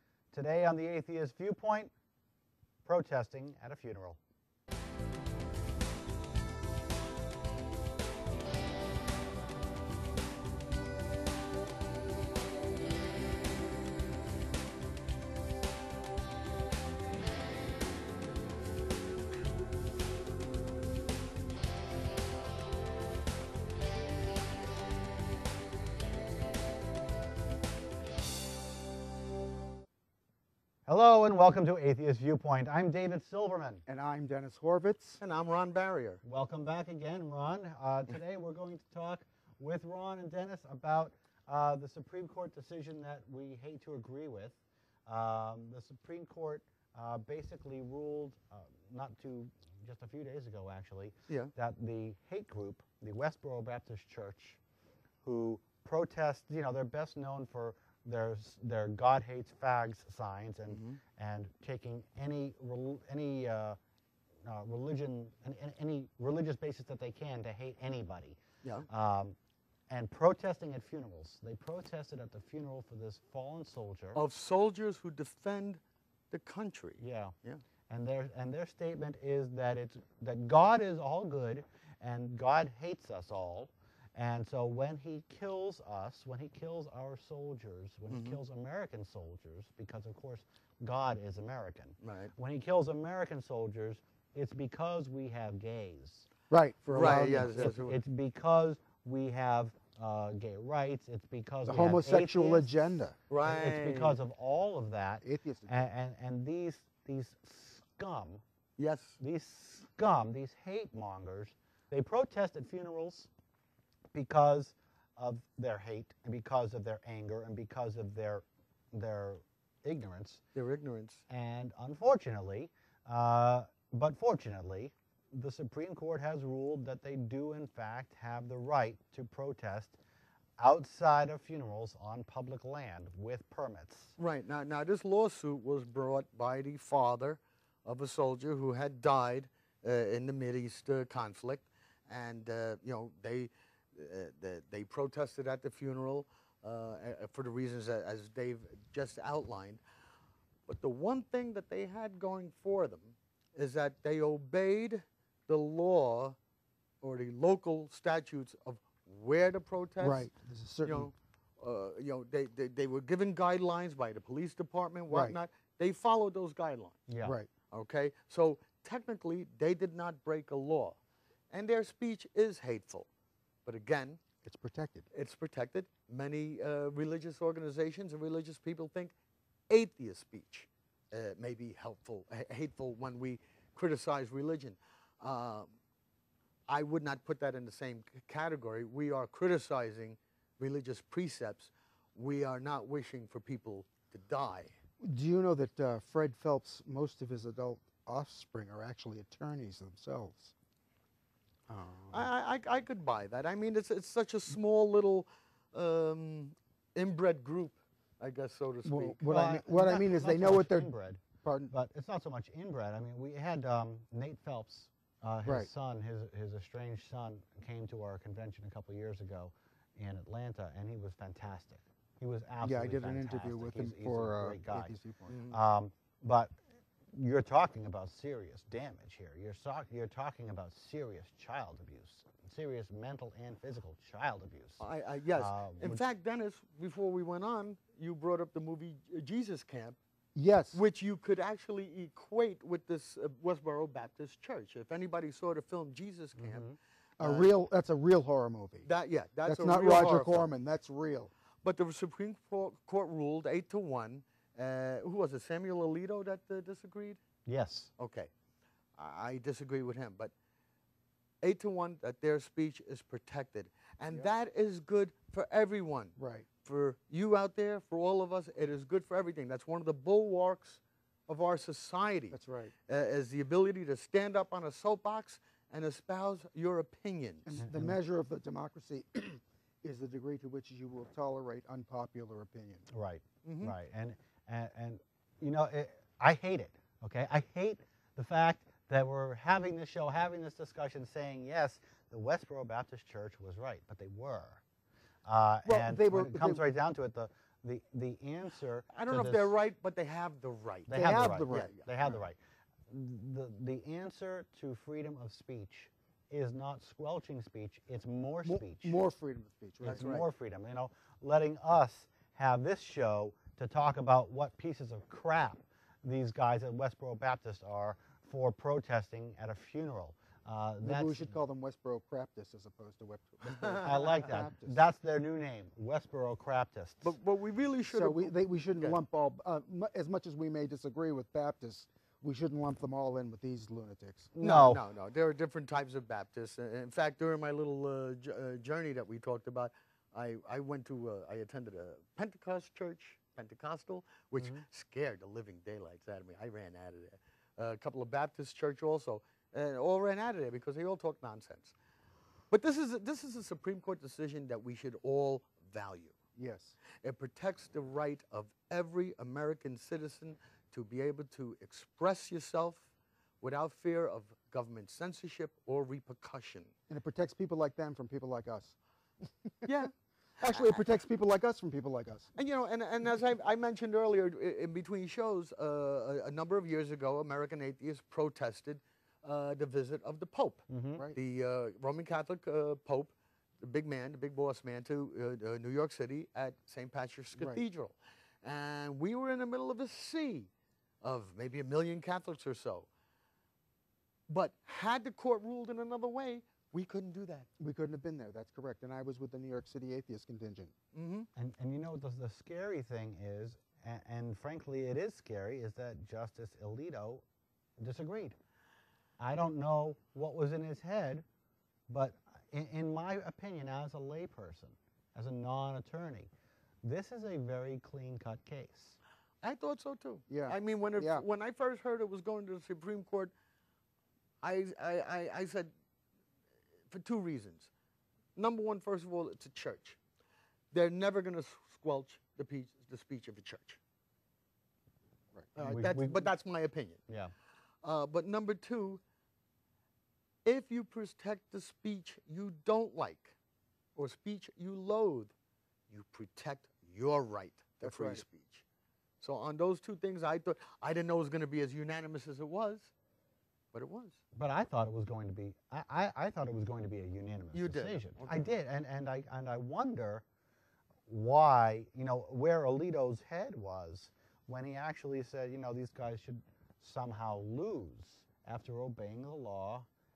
Today on the Atheist Viewpoint, protesting at a funeral. And welcome to Atheist Viewpoint. I'm David Silverman. And I'm Dennis Horvitz. And I'm Ron Barrier. Welcome back again, Ron. Uh, today we're going to talk with Ron and Dennis about uh, the Supreme Court decision that we hate to agree with. Um, the Supreme Court uh, basically ruled, uh, not too, just a few days ago actually, Yeah. that the hate group, the Westboro Baptist Church, who protest, you know, they're best known for their, s- their God hates fags signs and, Mhm. and taking any, any uh, uh, religion, an- an- any religious basis that they can to hate anybody. Yeah. Um, and protesting at funerals. They protested at the funeral for this fallen soldier. Of soldiers who defend the country. Yeah. Yeah. And their and their statement is that it's that God is all good and God hates us all. And so when he kills us, when he kills our soldiers, when Mhm. he kills American soldiers, because of course God is American. Right. When he kills American soldiers, it's because we have gays. Right, for Right, allowing yes, yes. It's, it's because we have uh, gay rights. It's because of the we homosexual atheists. agenda. Right. It's because of all of that. Atheist. And, and, and these, these scum, Yes. these scum, these hate mongers, they protest at funerals because of their hate and because of their anger and because of their, their ignorance. Their ignorance. And unfortunately, uh, but fortunately, the Supreme Court has ruled that they do, in fact, have the right to protest outside of funerals on public land with permits. Right. Now, now this lawsuit was brought by the father of a soldier who had died uh, in the Mideast uh, conflict, and uh, you know they, uh, the, they protested at the funeral uh, for the reasons that, as Dave just outlined. But the one thing that they had going for them is that they obeyed the law or the local statutes of where to protest Right. There's a certain. you know, uh, you know, they, they, they were given guidelines by the police department, Right. whatnot. They followed those guidelines. Yeah. Right. Okay, so technically they did not break a law, and their speech is hateful. But again, It's protected. it's protected. Many uh, religious organizations and religious people think atheist speech uh, may be helpful, ha- hateful when we criticize religion. Um, I would not put that in the same c- category. We are criticizing religious precepts. We are not wishing for people to die. Do you know that uh, Fred Phelps, most of his adult offspring are actually attorneys themselves? Um, I, I, I- I could buy that. I mean, it's, it's such a small little um, inbred group, I guess, so to speak. well, what Well, I mean, what I mean is they so know much what they're. inbred, Pardon. but it's not so much inbred. I mean, we had um, Nate Phelps, uh, his Right. son, his his estranged son, came to our convention a couple years ago in Atlanta, and he was fantastic. He was absolutely Yeah, I did an interview with He's- him he's for a uh, great guy. Atheist Viewpoint. Um, but you're talking about serious damage here. You're, so, you're talking about serious child abuse, serious mental and physical child abuse. I, I, yes. Uh, In would- fact, Dennis, before we went on, you brought up the movie uh, Jesus Camp, Yes. which you could actually equate with this uh, Westboro Baptist Church. If anybody saw the film Jesus Camp, Mhm. a uh, real. That's a real horror movie. that yeah, that's, That's, a not real Roger horror film. Corman. That's real. But the Supreme Court, Court ruled eight to one. Uh, who was it? Samuel Alito that uh, disagreed. Yes. Okay, I, I disagree with him, but eight to one that their speech is protected, and Yep. that is good for everyone. Right. For you out there, for all of us, it is good for everything. That's one of the bulwarks of our society. That's right. uh, is the ability to stand up on a soapbox and espouse your opinions. And the measure of the democracy is the degree to which you will tolerate unpopular opinion. Right. Mhm. Right. And, and, and you know, it, I hate it. Okay. I hate the fact that we're having this show, having this discussion, saying yes, the Westboro Baptist Church was right, but they were. Uh, Well, and they when were- it comes they- right down to it, the, the, the answer. I don't know if they're right, but they have the right. They, They have, have the the right. right. Yeah, they have the right. The, the answer to freedom of speech is not squelching speech, it's more speech. More freedom of speech. it's That's right. more freedom. You know, letting us have this show to talk about what pieces of crap these guys at Westboro Baptist are for protesting at a funeral. Uh, Maybe we should call them Westboro Craptists as opposed to West, Westboro I like that. Baptists. That's their new name, Westboro Craptists. But, but we really should. So we they, we shouldn't Okay. lump all, uh, mu as much as we may disagree with Baptists, we shouldn't lump them all in with these lunatics. no, no, no. There are different types of Baptists. In fact, during my little uh, j- uh, journey that we talked about, I, I went to, uh, I attended a Pentecost church, Pentecostal, which scared the living daylights out of me. I ran out of there. Uh, a couple of Baptist church also, and all ran out of there because they all talk nonsense. But this is a, this is a Supreme Court decision that we should all value. Yes. It protects the right of every American citizen to be able to express yourself without fear of government censorship or repercussion. And it protects people like them from people like us. yeah. Actually, it protects people like us from people like us. And you know, and, and as I, I mentioned earlier in between shows, uh, a, a number of years ago, American atheists protested uh, the visit of the Pope, Right. the uh, Roman Catholic uh, Pope, the big man, the big boss man, to uh, uh, New York City at St. Patrick's Right. Cathedral, and we were in the middle of a sea of maybe a million Catholics or so. But had the court ruled in another way, we couldn't do that. We couldn't have been there. That's correct. And I was with the New York City Atheist contingent. Mm-hmm. And, and you know, the, the scary thing is, and, and frankly it is scary, is that Justice Alito disagreed. I don't know what was in his head, but in, in my opinion, as a layperson, as a non attorney, this is a very clean cut case. I thought so too. Yeah. I mean, when it, Yeah. when I first heard it was going to the Supreme Court, I, I, I, I said for two reasons. Number one, first of all, it's a church. They're never going to squelch the, pe- the speech of a church. Right. Uh, We- that's, we- but that's my opinion. Yeah. Uh, but number two, if you protect the speech you don't like or speech you loathe, you protect your right to That's free right. speech. So on those two things, I thought I didn't know it was going to be as unanimous as it was, but it was. But I thought it was going to be. I, I, I thought it was going to be a unanimous You did, decision. I did, and, and I and I wonder why. You know where Alito's head was when he actually said, you know, these guys should somehow lose after obeying the law